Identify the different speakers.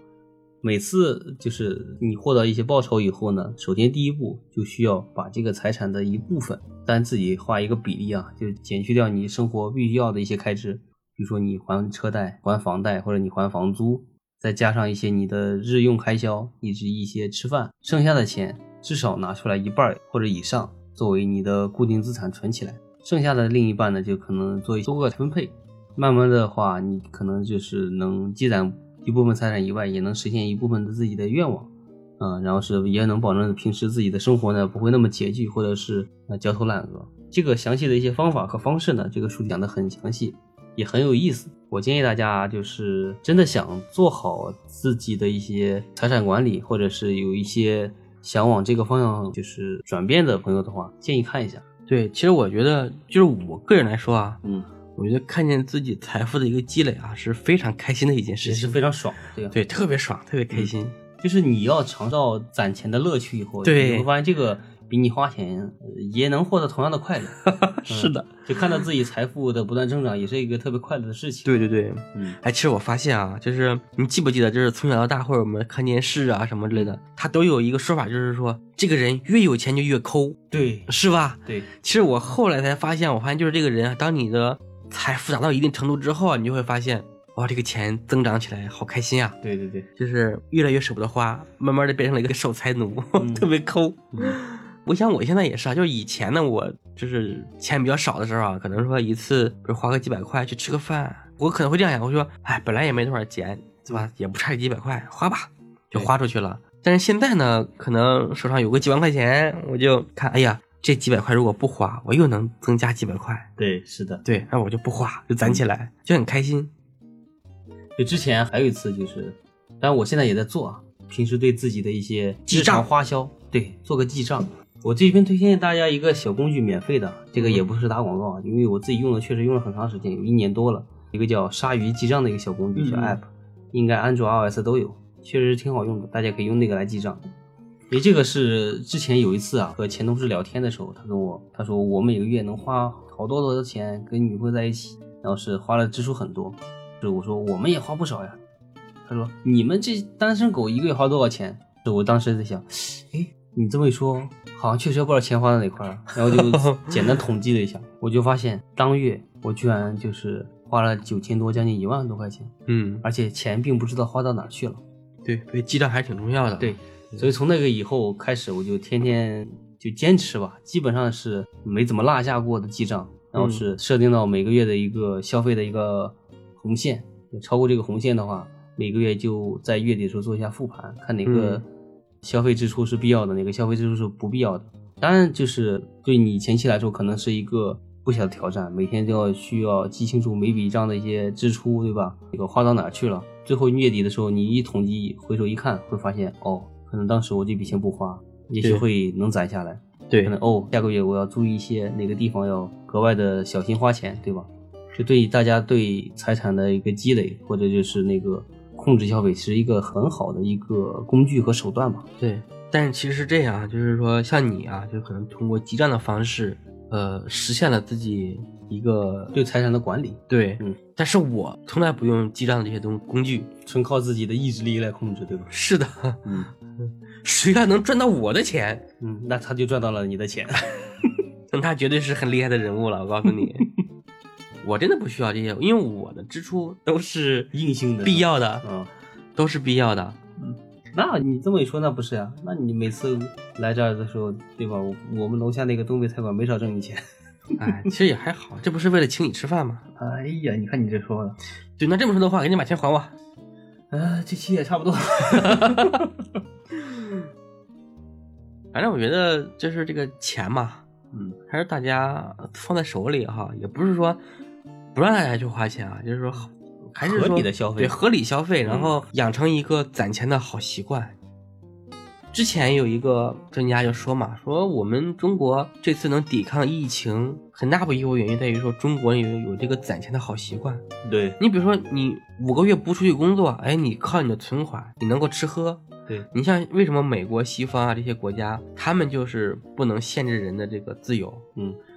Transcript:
Speaker 1: 每次就是你获得一些报酬以后呢，首先第一步就需要把这个财产的一部分，但自己画一个比例啊，就减去掉你生活必须要的一些开支，比如说你还车贷、还房贷或者你还房租，再加上一些你的日用开销，以及一些吃饭，剩下的钱至少拿出来一半儿或者以上作为你的固定资产存起来。剩下的另一半呢，就可能做一多个分配。慢慢的话，你可能就是能积攒一部分财产以外，也能实现一部分的自己的愿望，嗯，然后是也能保证平时自己的生活呢不会那么拮据，或者是呃焦头烂额。这个详细的一些方法和方式呢，这个书讲的很详细，也很有意思。我建议大家啊就是真的想做好自己的一些财产管理，或者是有一些想往这个方向就是转变的朋友的话，建议看一下。
Speaker 2: 对，其实我觉得就是我个人来说啊，
Speaker 1: 嗯，
Speaker 2: 我觉得看见自己财富的一个积累啊，是非常开心的一件事
Speaker 1: 也是
Speaker 2: 情，
Speaker 1: 非常爽，对啊
Speaker 2: 对，特别爽，特别开心。
Speaker 1: 就是你要尝到攒钱的乐趣以后，
Speaker 2: 对
Speaker 1: 你会发现这个比你花钱呃也能获得同样的快乐。嗯
Speaker 2: 是的，
Speaker 1: 就看到自己财富的不断增长，也是一个特别快乐的事情。，
Speaker 2: 对对对，
Speaker 1: 嗯，
Speaker 2: 哎，其实我发现啊，就是你记不记得，就是从小到大，或者我们看电视啊什么之类的，他都有一个说法，就是说这个人越有钱就越抠，
Speaker 1: 对
Speaker 2: 是吧？
Speaker 1: 对，
Speaker 2: 其实我后来才发现，我发现就是这个人啊，当你的财富达到一定程度之后啊，你就会发现，哇，这个钱增长起来好开心啊，
Speaker 1: 对对对，
Speaker 2: 就是越来越舍不得花，慢慢的变成了一个守财奴，
Speaker 1: 嗯
Speaker 2: 特别抠。
Speaker 1: 嗯
Speaker 2: 我想我现在也是啊，就是以前呢，我就是钱比较少的时候啊，可能说一次，比如花个几百块去吃个饭，我可能会这样想，我说，哎，本来也没多少钱，对吧？也不差这几百块，花吧，就花出去了。但是现在呢，可能手上有个几万块钱，我就看，哎呀，这几百块如果不花，我又能增加几百块，
Speaker 1: 对，嗯是的。
Speaker 2: 对，那我就不花，就攒起来，就很开心。
Speaker 1: 就之前还有一次就是，但我现在也在做啊，平时对自己的一些
Speaker 2: 记账
Speaker 1: 日常花销，对，做个记账。我这边推荐大家一个小工具，免费的，这个也不是打广告啊，因为我自己用的确实用了很长时间，有一年多了。一个叫鲨鱼记账的一个小工具，
Speaker 2: 嗯
Speaker 1: 小 app，应该安卓、iOS 都有，确实挺好用的，大家可以用那个来记账。因为这个是之前有一次啊，和前同事聊天的时候，他跟我他说我每个月能花好多好多钱跟女朋友在一起，然后是花了支出很多，是我说我们也花不少呀。他说你们这单身狗一个月花多少钱？是我当时在想，哎，你这么一说，好像确实不知道钱花到哪块儿了，然后就简单统计了一下，我就发现当月我居然就是花了九千多，将近一万多块钱，
Speaker 2: 嗯，
Speaker 1: 而且钱并不知道花到哪儿去了。
Speaker 2: 对，所以记账还是挺重要的。
Speaker 1: 对，所以从那个以后开始，我就天天就坚持吧，基本上是没怎么落下过的记账，然后是设定到每个月的一个消费的一个红线，超过这个红线的话，每个月就在月底的时候做一下复盘，看哪个
Speaker 2: 嗯
Speaker 1: 消费支出是必要的，哪个消费支出是不必要的。当然，就是对你前期来说，可能是一个不小的挑战，每天都要需要记清楚每笔账的一些支出，对吧？这个花到哪儿去了？最后月底的时候，你一统计，回头一看，会发现哦，可能当时我这笔钱不花，也许
Speaker 2: 对
Speaker 1: 会能攒下来。
Speaker 2: 对
Speaker 1: 可能哦，下个月我要注意一些哪个地方要格外的小心花钱，对吧？就对大家对财产的一个积累，或者就是那个控制消费，是一个很好的一个工具和手段吧。
Speaker 2: 对，但是其实是这样啊，就是说像你啊，就可能通过记账的方式，呃，实现了自己一个
Speaker 1: 对财产的管理，
Speaker 2: 对，
Speaker 1: 嗯
Speaker 2: 但是我从来不用记账的这些东工具。
Speaker 1: 纯靠自己的意志力来控制，对吧？
Speaker 2: 是的，
Speaker 1: 嗯
Speaker 2: 谁要能赚到我的钱，
Speaker 1: 嗯，那他就赚到了你的钱。
Speaker 2: 那他绝对是很厉害的人物了。我告诉 你，我真的不需要这些，因为我的支出都是
Speaker 1: 硬性的
Speaker 2: 必要的，
Speaker 1: 嗯，
Speaker 2: 都是必要的。
Speaker 1: 那你这么一说，那不是呀、啊那你每次来这儿的时候，对吧？我我们楼下那个东北菜馆没少挣你钱。
Speaker 2: 哎，其实也还好，这不是为了请你吃饭吗？
Speaker 1: 哎呀，你看你这说的，
Speaker 2: 对，那这么说的话，赶紧把钱还我。
Speaker 1: 呃，这期也差不多了。
Speaker 2: 反正我觉得就是这个钱嘛，
Speaker 1: 嗯，
Speaker 2: 还是大家放在手里哈，也不是说不让大家去花钱啊，就是说还是说
Speaker 1: 合理的消费
Speaker 2: 对合理消费，
Speaker 1: 嗯
Speaker 2: 然后养成一个攒钱的好习惯。之前有一个专家就说嘛，说我们中国这次能抵抗疫情，很大部一部分原因在于说中国有有这个攒钱的好习惯。
Speaker 1: 对
Speaker 2: 你比如说，你五个月不出去工作，哎，你靠你的存款，你能够吃喝。
Speaker 1: 对，
Speaker 2: 你像为什么美国、西方啊这些国家，他们就是不能限制人的这个自由，
Speaker 1: 嗯，